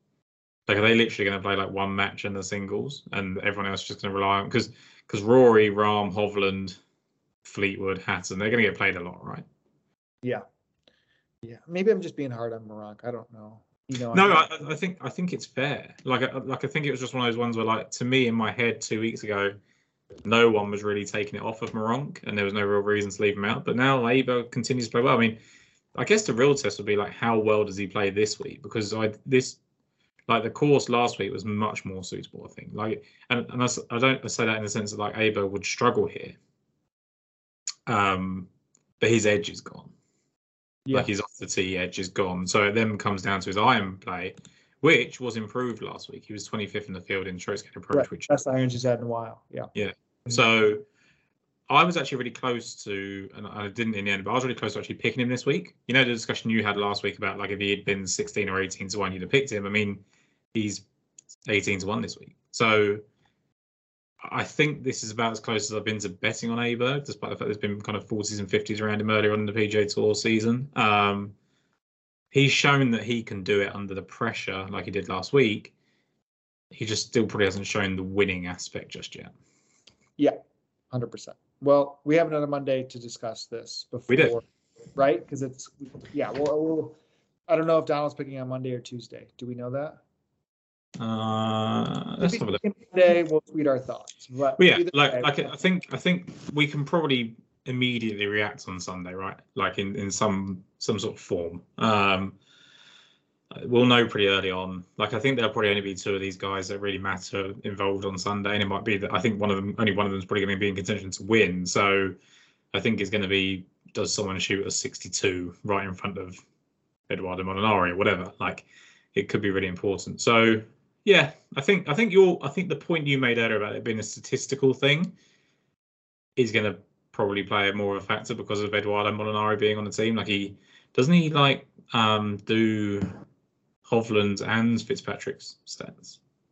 Like are they literally going to play like one match in the singles and everyone else just going to rely on because because Rory, Rahm, Hovland, Fleetwood, Hatton, they're going to get played a lot, right? Yeah. Yeah. Maybe I'm just being hard on Meronk. I don't know. You know. No, I, I, think I think it's fair. Like, I, like I think it was just one of those ones where, like, to me in my head two weeks ago, no one was really taking it off of Meronk, and there was no real reason to leave him out. But now Labour continues to play well. I mean, I guess the real test would be like, how well does he play this week? Because I this, like, the course last week was much more suitable. I think. Like, and and I, I don't say that in the sense that like Aber would struggle here. Um, but his edge is gone. yeah. Like he's off the tee edge is gone. So it then comes down to his iron play, which was improved last week. He was 25th in the field in strokes gained approach, Right. which Best irons he's had in a while. Yeah. Yeah. so I was actually really close to, and I didn't in the end, but I was really close to actually picking him this week. You know the discussion you had last week about like if he had been 16 or 18 to one, you'd have picked him. I mean, he's 18 to one this week. So I think this is about as close as I've been to betting on Aberg, despite the fact there's been kind of 40s and 50s around him earlier on in the PGA Tour season. Um, he's shown that he can do it under the pressure like he did last week. He just still probably hasn't shown the winning aspect just yet. Yeah. Hundred percent. Well, we have another Monday to discuss this before, We do. right? Because it's yeah. Well, we'll, I don't know if Donald's picking on Monday or Tuesday. Do we know that? Uh, let's have a look. it's Monday, we'll tweet our thoughts. But But yeah, like way, like I think I think we can probably immediately react on Sunday, right? Like in in some some sort of form. Um, we'll know pretty early on. Like I think there'll probably only be two of these guys that really matter involved on Sunday, and it might be that I think one of them, only one of them, is probably going to be in contention to win. So I think it's going to be does someone shoot a 62 right in front of Eduardo Molinari or whatever? Like it could be really important. So yeah, I think I think your I think the point you made earlier about it being a statistical thing is going to probably play more of a factor because of Eduardo Molinari being on the team. Like he doesn't he like um do Hovland and Fitzpatrick's stats.